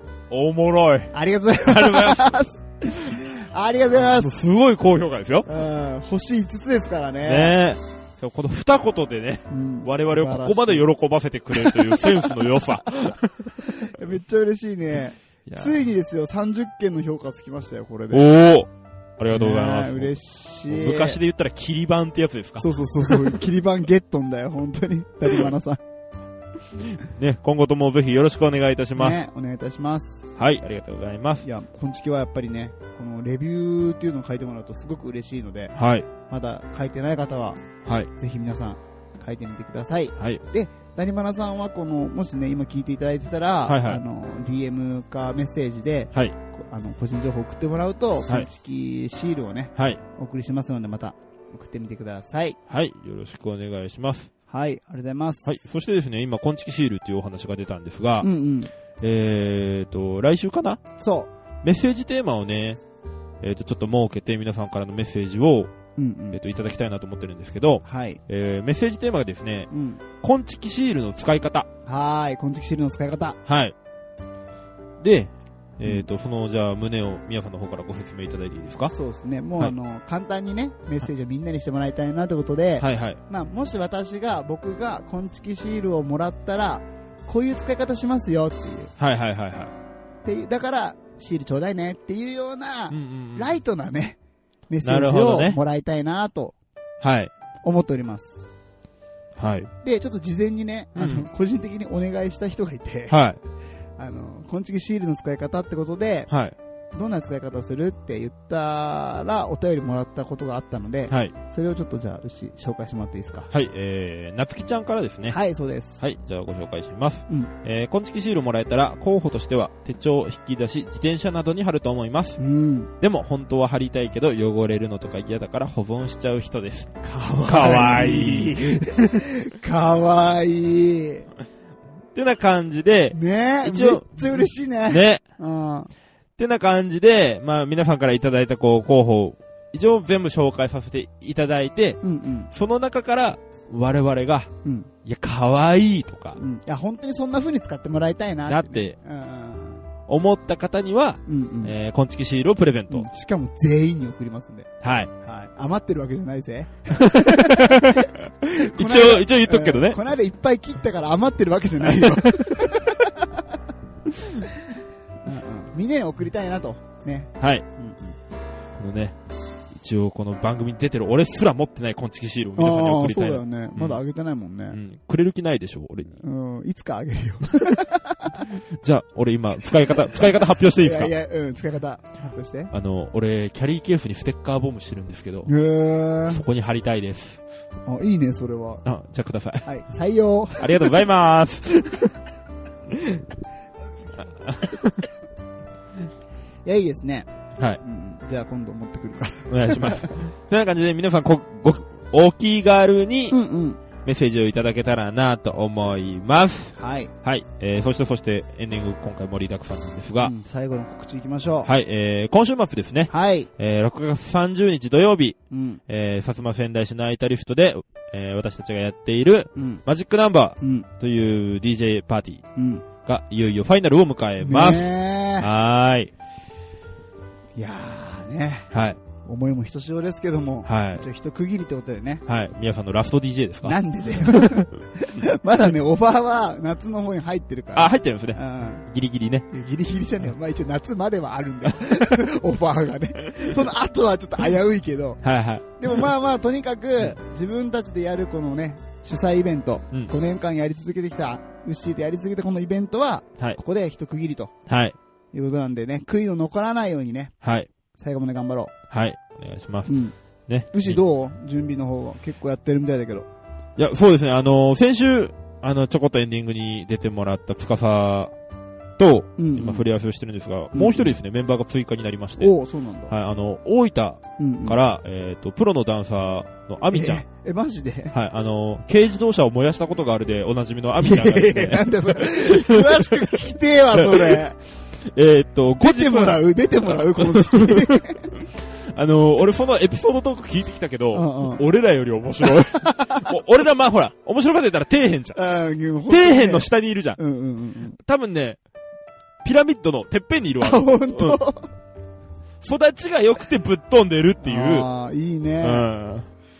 おもろい。ありがとうございます。ありがとうございありがとうございまますす。すごい高評価ですよ。うん、星5つですからね。ねえ。そうこの二言でね、うん我々をここまで素晴喜ばせてくれるというセンスの良 さ。らしいめっちゃ嬉しいね。いやついにですよ、30件の評価つきましたよ、これで。おあおありがとうございます。嬉しい。昔で言ったら、切り板ってやつですか。そうそうそうそう、切り板ゲットンだよ、本 当に。谷花さん。ね、今後ともぜひよろしくお願いいたします。ね、お願いいたします。はい、ありがとうございます。いや、今月はやっぱりね、このレビューっていうのを書いてもらうとすごく嬉しいので、はい、まだ書いてない方は、はい、ぜひ皆さん、書いてみてください。はい、谷花さんは、この、もしね、今聞いていただいてたら、はいはいあの、DM かメッセージで、はい、こあの、個人情報送ってもらうと、はい今月シールをね、はい、お送りしますので、また、送ってみてください。はい、よろしくお願いします。はい、ありがとうございます。はい、そしてですね、今、こんちきシールっていうお話が出たんですが、うんうん。えーと、来週かなそメッセージテーマをね、えーと、ちょっと設けて皆さんからのメッセージを、う。うんうえーん。と、いただきたいなと思ってるんですけど、はい。えー、メッセージテーマがですね、うん。こんちきシールの使い方。はーい、金色シールの使い方。はい。で、えーと、その、じゃあ、胸を、みやさんの方からご説明いただいていいですかそうですね。もう、はいあの、簡単にね、メッセージをみんなにしてもらいたいなってことで、はいはい。まあ、もし私が、僕が、金色シールをもらったら、こういう使い方しますよっていう。はいはいはいはい。っていうだから、シールちょうだいねっていうような、うんうんうんライトなね、メッセなるージほどをねもらいたいなとはい。思っております。はい。で、ちょっと事前にね、あの、うん個人的にお願いした人がいて、はい。あの、金色シールの使い方ってことで、はい。どんな使い方するって言ったら、お便りもらったことがあったので、はい。それをちょっとじゃあ、うち紹介してもらっていいですか。はい。えー、なつきちゃんからですね。はい、そうです。はい。じゃあご紹介します。うんえー、こんちきシールもらえたら、候補としては、手帳、引き出し、自転車などに貼ると思います。うん。でも、本当は貼りたいけど、汚れるのとか嫌だから保存しちゃう人です。かわいい。かわいい。ってな感じで、ねえ、一め応っちゃ嬉しいね。ね。うん。ってな感じで、まあ、皆さんからいただいた、こう、候補を、一応全部紹介させていただいて、うんうん。その中から、我々が、うん。いや、可愛いとかう、ん。いや、本当にそんな風に使ってもらいたいななっ。っててうんうん。思った方には、うんうん。えー、こんちきシールをプレゼンうト。んしかも全員に送りますんで。はい。はい。余ってるわけじゃないぜ。一この応、間一応言っとくけどうんね。この間いっぱい切ったから余ってるわけじゃな いよ。うんうんみんなに送りたいなと。ね。はい。うんこうん。のね、一応この番組に出てる俺すら持ってない昆虫シールを皆さんにああ送ー、りそたういだなよね。んまだあげてないもんねう。ん、くれる気ないでしょ、俺に。うん、いつかあげるよ。じゃあ、俺今、使い 方、使い方発 表していいですかいやいや、うん、使い方、発表して。へあの、俺、キャリーケースにステッカーボムしてるんですけど、ーそこに貼りたいです。あ、いいね、それは。あ、じゃあください。 はい、採用。ありがとうございます。いや、いいですね。はい。うんうん、じゃあ今度持ってくるから。お願いします。 そんな感じで皆さん、こご、お気軽にうんうん。メッセージをいただけたらなと思います。はい。はい。えー、そしてそしてエンディング今回盛りだくさんなんですがう、ん最後の告知いきましょう。はい、えー、今週末ですね、はい。えー、6月30日土曜日、うん、えー、薩摩仙台市ナイタリフトで、えー、私たちがやっている、うん、マジックナンバうん、ーという DJ パーティうん。ーがいよいよファイナルを迎えます。ねはーい。えいやーね、はい。思いもひとしおですけども、はい。じゃあ一区切りってことでね。はい。皆さんのラスト DJ ですなかんでだよ。 まだね、オファーは夏の方に入ってるから。あ、入ってるんですね。うんギリギリね。ギリギリじゃねえよ。まあ一応夏までは あるんだよ。オファーがね。その後はちょっと危ういけど。はいはい。でもまあまあ、とにかく、自分たちでやるこのね、主催イベント、うん5年間やり続けてきた、ウッシーとやり続けたこのイベントは、はいこ。こで一区切りとはい。いうことなんでね、悔いの残らないようにね、はい。最後まで頑張ろはい。お願いしますう。う。ん。ね。牛どう準備の方は。結構やってるみたいだけど。いや、そうですね。あのー先週、あの、ちょこっとエンディングに出てもらったプカファと、うんうん、今、触れ合わせをしてるんですが、うんもう一人ですね、メンバーが追加になりまして、はい、おお、そうなんだ。あの、大分かうんうん、ら、えっ、と、プロのダンサーのアミちゃんえ、。え、マジではい、あの、軽自動車を燃やしたことがあるで、おなじみのアミちゃんが ですね、なんだそれ。詳しく聞きてえわ、それ。えっと、後日出て、もらう、出てもらう、この時期。 あの、俺そのエピソードトーク聞いてきたけど、うんうん俺らより面 白い。お俺らまあほら、面白かったら底辺じゃん。底底辺の下にいるじゃん。うんうんうん。多分ね、ピラミッドのてっぺんにいるわあ、。ほんうんと育ちが良くてぶっ飛んでるっていう。ああ、いいうね。ん。